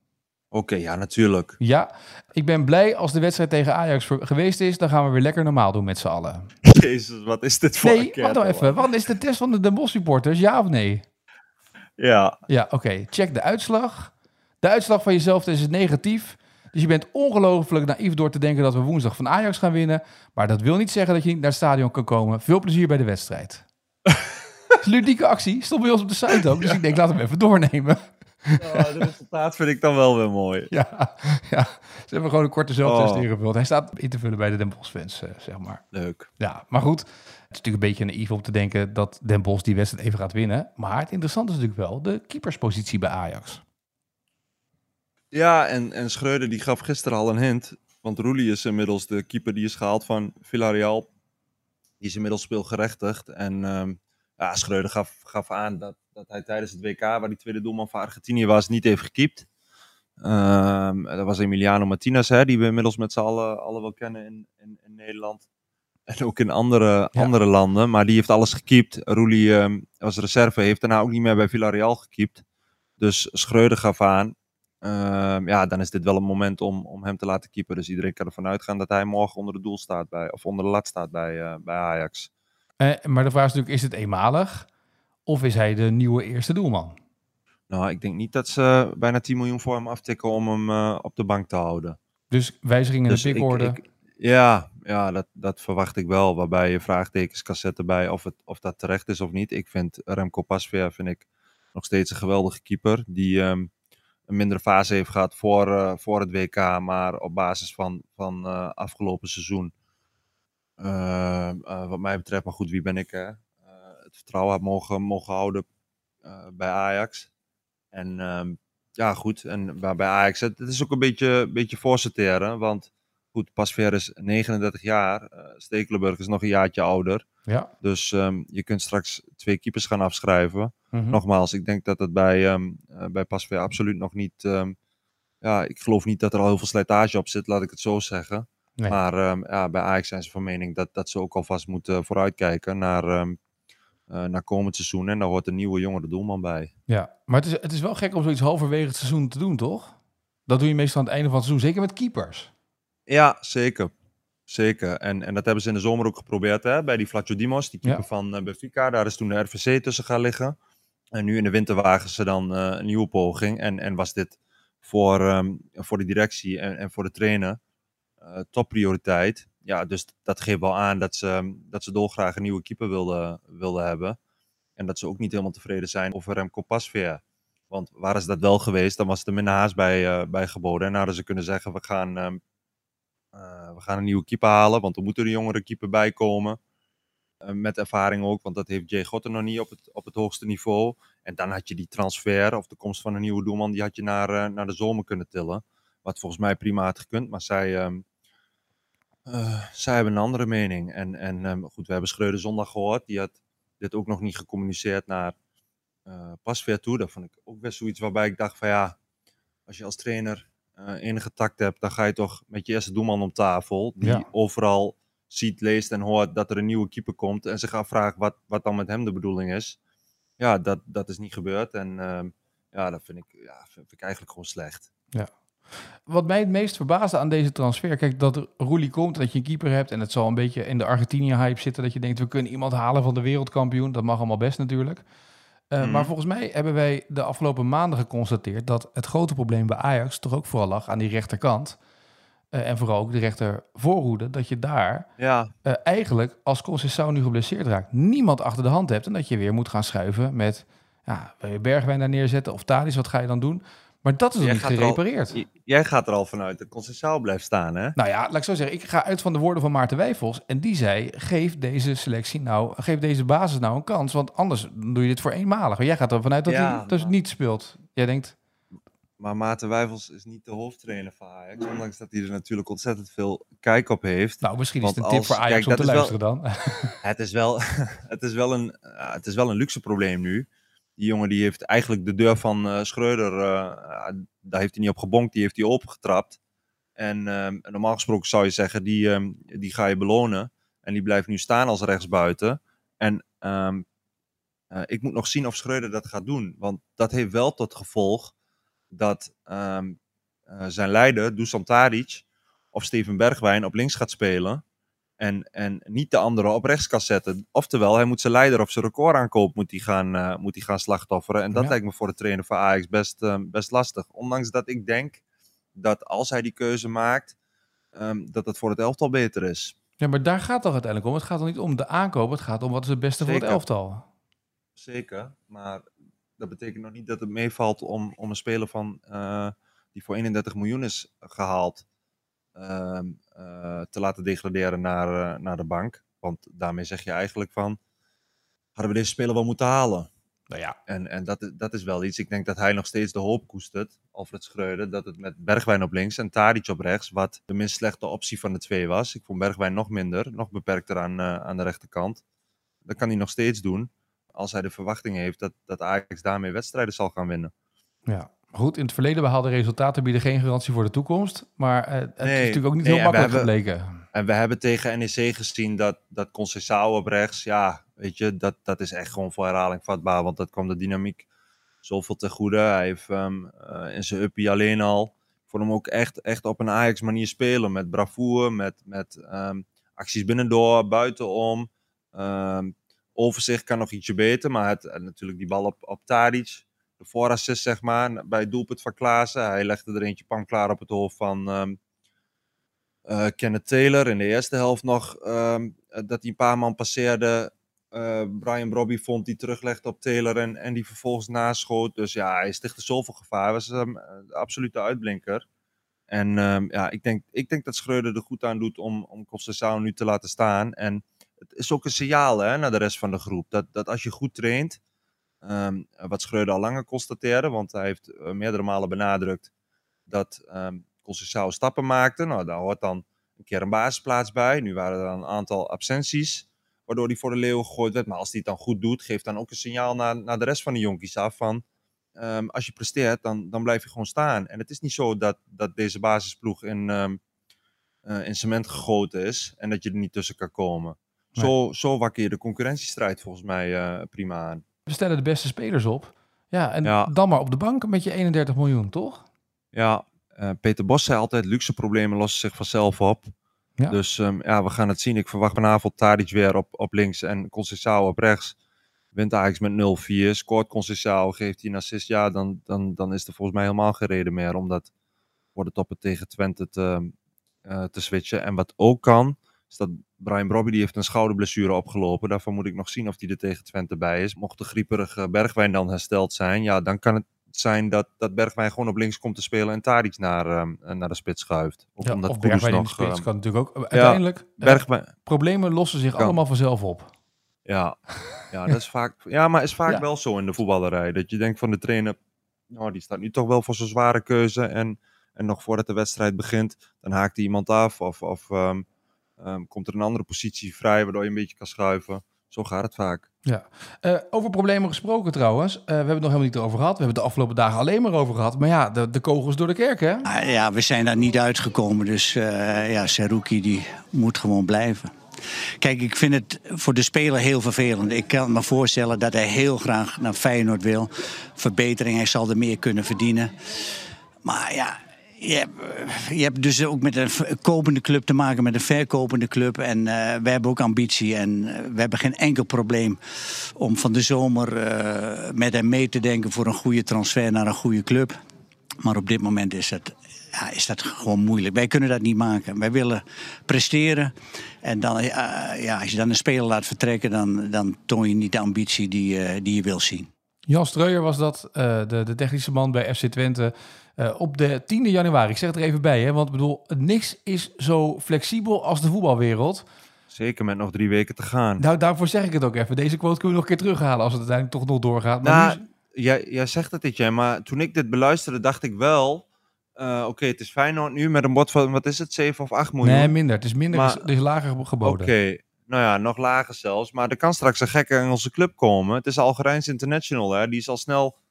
Oké, ja, natuurlijk. Ja. Ik ben blij als de wedstrijd tegen Ajax geweest is. Dan gaan we weer lekker normaal doen met z'n allen. Jezus, wat is dit voor Nee, enquête, wacht nou even. Wat is de test van de Den Bosch supporters? Ja of nee? Ja, Ja, oké. Check de uitslag. De uitslag van jezelf is negatief. Dus je bent ongelooflijk naïef door te denken dat we woensdag van Ajax gaan winnen. Maar dat wil niet zeggen dat je niet naar het stadion kan komen. Veel plezier bij de wedstrijd. Het ludieke actie. Stond bij ons op de site ook. Dus ik denk, laat hem even doornemen. Oh, het resultaat vind ik dan wel weer mooi. Ja, ja. ze hebben gewoon een korte zelftest Oh. ingevuld. Hij staat in te vullen bij de Den Bosch fans, eh, zeg maar. Leuk. Ja, maar goed. Het is natuurlijk een beetje naïef om te denken dat Den Bosch die wedstrijd even gaat winnen. Maar het interessante is natuurlijk wel de keeperspositie bij Ajax. Ja, en, en Schreuder die gaf gisteren al een hint. Want Roelie is inmiddels de keeper die is gehaald van Villarreal. Die is inmiddels speelgerechtigd. En ehm, ja, Schreuder gaf, gaf aan dat, dat hij tijdens het WK, waar die tweede doelman van Argentinië was, niet heeft gekiept. Ehm, dat was Emiliano Martinez, hè, die we inmiddels met z'n allen, allen wel kennen in, in Nederland. En ook in andere, andere landen. Maar die heeft alles gekiept. Roelie ehm, als reserve heeft daarna ook niet meer bij Villarreal gekiept. Dus Schreuder gaf aan. Ehm, ja, dan is dit wel een moment om, om hem te laten keepen. Dus iedereen kan ervan uitgaan dat hij morgen onder de doel staat bij, of onder de lat staat bij, uh, bij Ajax. Eh, maar de vraag is natuurlijk, is het eenmalig? Of is hij de nieuwe eerste doelman? Nou, ik denk niet dat ze bijna 10 miljoen voor hem aftikken om hem uh, op de bank te houden. Dus wijzigingen in dus de pikorde? Ja, ja dat, dat verwacht ik wel. Waarbij je vraagtekens kan zetten bij of, het, of dat terecht is of niet. Ik vind Remco Pasveer vind ik nog steeds een geweldige keeper. Die um, een mindere fase heeft gehad voor, uh, voor het WK. Maar op basis van, van uh, afgelopen seizoen. Uh, wat mij betreft, maar goed, wie ben ik? Het vertrouwen had mogen, mogen houden bij Ajax. En um, ja, goed. En bij Ajax, het, het is ook een beetje, beetje voorsorteren. Want goed, Pasveer is 39 jaar. Uh, Stekelenburg is nog een jaartje ouder. Ja. Dus um, je kunt straks twee keepers gaan afschrijven. Mm -hmm. Nogmaals, ik denk dat het bij, um, uh, bij Pasveer absoluut nog niet... Um, ja, ik geloof niet dat er al heel veel slijtage op zit, laat ik het zo zeggen. Nee. Maar ja, bij Ajax zijn ze van mening dat, dat ze ook alvast moeten vooruitkijken naar, uh, naar komend seizoen. En daar hoort een nieuwe jongere doelman bij. Ja, maar het is, het is wel gek om zoiets halverwege het seizoen te doen, toch? Dat doe je meestal aan het einde van het seizoen, zeker met keepers. Ja, zeker. Zeker. En, en dat hebben ze in de zomer ook geprobeerd hè, bij die Flatio Dimos, die keeper ja. van uh, Benfica. Daar is toen de RVC tussen gaan liggen. En nu in de winter wagen ze dan uh, een nieuwe poging. En, en was dit voor, um, voor de directie en, en voor de trainer uh, topprioriteit. Ja, dus dat geeft wel aan dat ze, dat ze dolgraag een nieuwe keeper wilden, wilden hebben. En dat ze ook niet helemaal tevreden zijn over Remco Pasveer. Want waren ze dat wel geweest, dan was er minder haast bij, bij geboden. En hadden ze kunnen zeggen, we gaan... Uh, we gaan een nieuwe keeper halen, want er moet er een jongere keeper bij komen. Uh, met ervaring ook, want dat heeft Jay Gotter nog niet op het, op het hoogste niveau. En dan had je die transfer of de komst van een nieuwe doelman, die had je naar, uh, naar de zomer kunnen tillen. Wat volgens mij prima had gekund, maar zij, um, zij hebben een andere mening. En, en um, goed, we hebben Schreuder zondag gehoord, die had dit ook nog niet gecommuniceerd naar Pasveer toe. Dat vond ik ook best zoiets waarbij ik dacht van ja, als je als trainer uh, enige tact hebt, dan ga je toch met je eerste doelman om tafel. Die ja. overal ziet, leest en hoort dat er een nieuwe keeper komt. En ze gaan vragen wat, wat dan met hem de bedoeling is. Ja, dat, dat is niet gebeurd. En uh, ja, dat vind ik, ja, vind ik eigenlijk gewoon slecht. Ja. Wat mij het meest verbaasde aan deze transfer, kijk, dat Roelie komt, dat je een keeper hebt en het zal een beetje in de Argentinië-hype zitten, dat je denkt, we kunnen iemand halen van de wereldkampioen. Dat mag allemaal best natuurlijk. Uh, mm. Maar volgens mij hebben wij de afgelopen maanden geconstateerd dat het grote probleem bij Ajax toch ook vooral lag aan die rechterkant. Uh, en vooral ook de rechter voorhoede, dat je daar ja. uh, eigenlijk als Concessao nu geblesseerd raakt, niemand achter de hand hebt. En dat je weer moet gaan schuiven met, ja, wil je Bergwijn daar neerzetten of Thadis, wat ga je dan doen? Maar dat is nog niet gerepareerd. Al, jij gaat er al vanuit dat Concessao blijft staan, hè? Nou ja, laat ik zo zeggen. Ik ga uit van de woorden van Maarten Wijfels. En die zei, geef deze selectie nou, geef deze basis nou een kans. Want anders doe je dit voor eenmalig. Maar jij gaat er vanuit dat ja, hij dus maar... niet speelt. Jij denkt... Maar Maarten Wijfels is niet de hoofdtrainer van Ajax. Ondanks dat hij er natuurlijk ontzettend veel kijk op heeft. Nou, misschien is het een tip als, voor Ajax kijk, om te luisteren wel, dan. het, is wel, het, is wel een, uh, het is wel een luxe probleem nu die jongen die heeft eigenlijk de deur van uh, Schreuder, uh, daar heeft hij niet op gebonkt, die heeft hij opgetrapt. En um, normaal gesproken zou je zeggen, die, um, die ga je belonen. En die blijft nu staan als rechtsbuiten. En uh, ik moet nog zien of Schreuder dat gaat doen. Want dat heeft wel tot gevolg dat zijn leider, Dusan Tadic, of Steven Bergwijn op links gaat spelen. En, en niet de andere op rechts kan zetten. Oftewel, hij moet zijn leider of zijn record aankoop moet hij gaan, uh, moet hij gaan slachtofferen. En dat ja. lijkt me voor de trainer van Ajax best, uh, best lastig. Ondanks dat ik denk dat als hij die keuze maakt, um, dat het voor het elftal beter is. Ja, maar daar gaat het toch uiteindelijk om. Het gaat toch niet om de aankoop, het gaat om wat is het beste Zeker. voor het elftal. Zeker, maar dat betekent nog niet dat het meevalt om, om een speler van, uh, die voor 31 miljoen is gehaald te laten degraderen naar, uh, naar de bank. Want daarmee zeg je eigenlijk van, hadden we deze speler wel moeten halen? Nou ja. En, en dat, dat is wel iets. Ik denk dat hij nog steeds de hoop koestert, Alfred Schreuder, dat het met Bergwijn op links en Tadic op rechts, wat de minst slechte optie van de twee was. Ik vond Bergwijn nog minder, nog beperkter aan, uh, aan de rechterkant. Dat kan hij nog steeds doen, als hij de verwachting heeft dat, dat Ajax daarmee wedstrijden zal gaan winnen. Ja, Goed, in het verleden behaalde resultaten bieden geen garantie voor de toekomst. Maar uh, het is natuurlijk ook niet nee, heel we makkelijk hebben- gebleken. En we hebben tegen NEC gezien dat, dat Conceição op rechts, ja, weet je, dat, dat is echt gewoon voor herhaling vatbaar. Want dat kwam de dynamiek zoveel ten goede. Hij heeft ehm, eh, in zijn uppie alleen al, vond hem ook echt, echt op een Ajax manier spelen. Met bravoure, met, met ehm, acties binnendoor, buitenom. Ehm, overzicht kan nog ietsje beter, maar het, en natuurlijk die bal op, op Tadic. De voorassist, zeg maar, bij het doelpunt van Klaassen. Hij legde er eentje pan klaar op het hoofd van... ehm eh, Kenneth Taylor in de eerste helft nog ehm, eh, dat hij een paar man passeerde. Eh, Brian Brobby vond die teruglegde op Taylor en, en die vervolgens naschoot. Dus ja, hij stichtte zoveel gevaar. Was um, de absolute uitblinker. En ehm, ja, ik denk, ik denk dat Schreuder er goed aan doet om, om Conceição nu te laten staan. En het is ook een signaal hè, naar de rest van de groep. Dat, dat als je goed traint, ehm, wat Schreuder al langer constateerde, want hij heeft eh, meerdere malen benadrukt dat Conceição stappen maakte. Nou, daar hoort dan een keer een basisplaats bij. Nu waren er een aantal absenties, waardoor hij voor de leeuwen gegooid werd. Maar als hij het dan goed doet, geeft dan ook een signaal naar, naar de rest van de jonkies af van... ehm, als je presteert, dan, dan blijf je gewoon staan. En het is niet zo dat, dat deze basisploeg in, eh, in cement gegoten is en dat je er niet tussen kan komen. Zo, zo wakker je de concurrentiestrijd volgens mij eh, prima aan. We stellen de beste spelers op. Ja, en Ja. dan maar op de bank met je 31 miljoen, toch? Ja, eh, Peter Bos zei altijd, luxe problemen lossen zich vanzelf op. Ja. Dus ehm, ja, we gaan het zien. Ik verwacht vanavond Tadic weer op, op links en Conceição op rechts. Wint Ajax met 0-4, scoort Conceição, geeft hij een assist. Ja, dan, dan, dan is er volgens mij helemaal geen reden meer om dat voor de toppen tegen Twente te, eh, te switchen. En wat ook kan, is dat Brian Brobby die heeft een schouderblessure opgelopen. Daarvan moet ik nog zien of hij er tegen Twente bij is. Mocht de grieperige Bergwijn dan hersteld zijn, ja, dan kan het zijn dat, dat Bergwijn gewoon op links komt te spelen en Tadic naar, ehm, naar de spits schuift. Of Ja, omdat of Bergwijn in de nog... spits ehm, kan natuurlijk ook. Uiteindelijk, eh, Bergwijn, problemen lossen zich Kan. allemaal vanzelf op. Ja, ja, dat is vaak, ja, maar is vaak Ja. wel zo in de voetballerij. Dat je denkt van de trainer, nou, die staat nu toch wel voor zo'n zware keuze. En, en nog voordat de wedstrijd begint, dan haakt hij iemand af. Of, of ehm, ehm, komt er een andere positie vrij, waardoor je een beetje kan schuiven. Zo gaat het vaak. Eh, over problemen gesproken trouwens. Eh, we hebben het nog helemaal niet over gehad. We hebben het de afgelopen dagen alleen maar over gehad. Maar ja, de, de kogels door de kerk, hè? Ah, Ja, we zijn daar niet uitgekomen. Dus eh ja, Seruki die moet gewoon blijven. Kijk, ik vind het voor de speler heel vervelend. Ik kan me voorstellen dat hij heel graag naar Feyenoord wil. Verbetering, hij zal er meer kunnen verdienen. Maar ja, je hebt, eh, je hebt dus ook met een kopende club te maken, met een verkopende club. En eh we hebben ook ambitie en eh, we hebben geen enkel probleem om van de zomer met hem mee te denken voor een goede transfer naar een goede club. Maar op dit moment is dat, ja, is dat gewoon moeilijk. Wij kunnen dat niet maken. Wij willen presteren. En dan, ja, als je dan een speler laat vertrekken, dan, dan toon je niet de ambitie die, die je wil zien. Jan Streuer was dat, de, de technische man bij FC Twente. Eh, op de 10e januari. Ik zeg het er even bij, hè, want ik bedoel, niks is zo flexibel als de voetbalwereld. Zeker met nog drie weken te gaan. Nou, daarvoor zeg ik het ook even. Deze quote kunnen we nog een keer terughalen als het uiteindelijk toch nog doorgaat. Maar Nou, nu- jij, jij zegt het dit, jij, maar toen ik dit beluisterde, dacht ik wel... eh, Oké, het is Feyenoord nu met een bod van, wat is het, 7 of 8 miljoen? nee, minder. Het is minder, Maar- het is- het is lager geboden. Oké, nou ja, nog lager zelfs. Maar er kan straks een gekke Engelse club komen. Het is Algerijns International, hè. Die is al snel